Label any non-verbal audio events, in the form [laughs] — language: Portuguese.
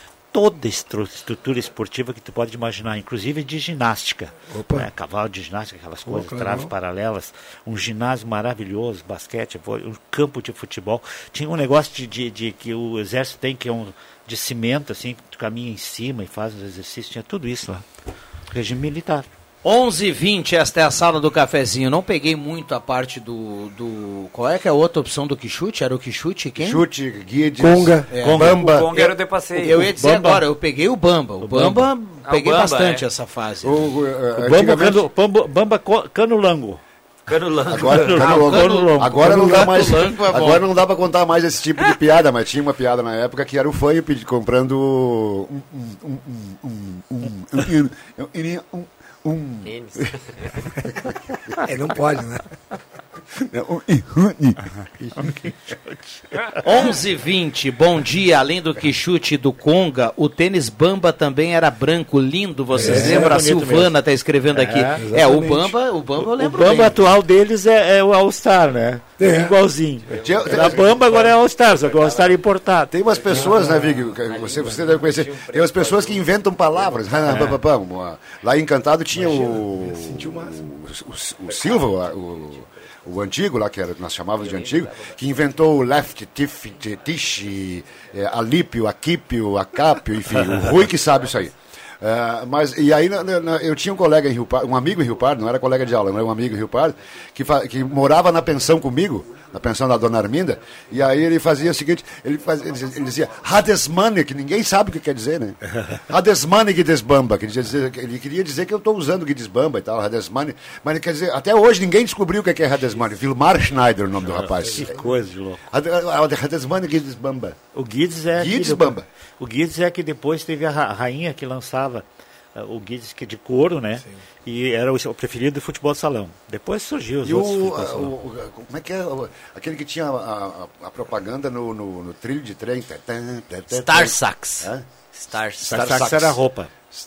Toda estru- estrutura esportiva que tu pode imaginar, inclusive de ginástica. né? Cavalo de ginástica, aquelas coisas, claro. traves paralelas, um ginásio maravilhoso, basquete, um campo de futebol. Tinha um negócio de, de- de que o exército tem, que é um de cimento, assim, que tu caminha em cima e faz os exercícios. Tinha tudo isso lá. Regime militar. 11h20, esta é a sala do cafezinho. Não peguei muito a parte do. do qual é que é a outra opção do Quixute? Era o Quixute quem? Quixute, Guides, Conga, É. Bamba. O Conga era o de passeio. Eu ia dizer Bamba. agora, eu peguei o Bamba. O, Bamba, Ah, o peguei Bamba, bastante é. essa fase. O, o, eh, Bamba, antigamente- Bamba, Bamba Canulango. Canulango. Agora, agora não dá mais. É. Agora não dá pra contar mais esse tipo de piada, mas tinha uma piada na época que era o Fanho comprando um. um, um, um, um, um, um, um, um, Tênis. [laughs] É, não pode, né? Um, 11h20, bom dia. Além do Quixute e do Conga, o tênis Bamba também era branco, lindo. Vocês É, lembram? A bonito Silvana está escrevendo aqui. É, É, o. Bamba, o Bamba eu O lembro Bamba bem. atual deles é, é o All-Star, né? É. Igualzinho. Tinha- A Bamba agora é All-Star, só que o All-Star é importado. Tem umas pessoas, né, Vig? Você, você deve conhecer. Tem umas pessoas que inventam palavras. [laughs] Lá em Encantado tinha o. O, o, o Silva, o, o antigo lá, que era, nós chamávamos de antigo, que inventou o left, tif, tish, é, alípio, aquípio, acápio, enfim, o Rui que sabe isso aí. É, mas, e aí na- na- eu tinha um colega em Rio Pardo, um amigo em Rio Pardo, não era colega de aula, era um amigo em Rio Pardo, que, que morava na pensão comigo, na pensão da dona Arminda, e aí ele fazia o seguinte, ele, fazia, ele dizia- Hadesmane, que ninguém sabe o que quer dizer, né? [laughs] Hadesmane Guidesbamba, que ele queria dizer que eu estou usando Guidesbamba e tal, Hadesmane, mas ele quer dizer, até hoje ninguém descobriu o que é Hadesmane, Vilmar Schneider o nome do rapaz. Que coisa de louco. Hade- Hadesmane Guidesbamba. O Guides é Guides que, Bamba. O Guides é que depois teve a ra- rainha que lançava o Guides que é de couro, né? E era o, preferido do futebol de salão. Depois surgiu os E outros o- salão. o- como é que é? Aquele que tinha a, a- a propaganda no, no- no trilho de trem. Star. Sax. Hã? Star Star Sax. Sax era roupa.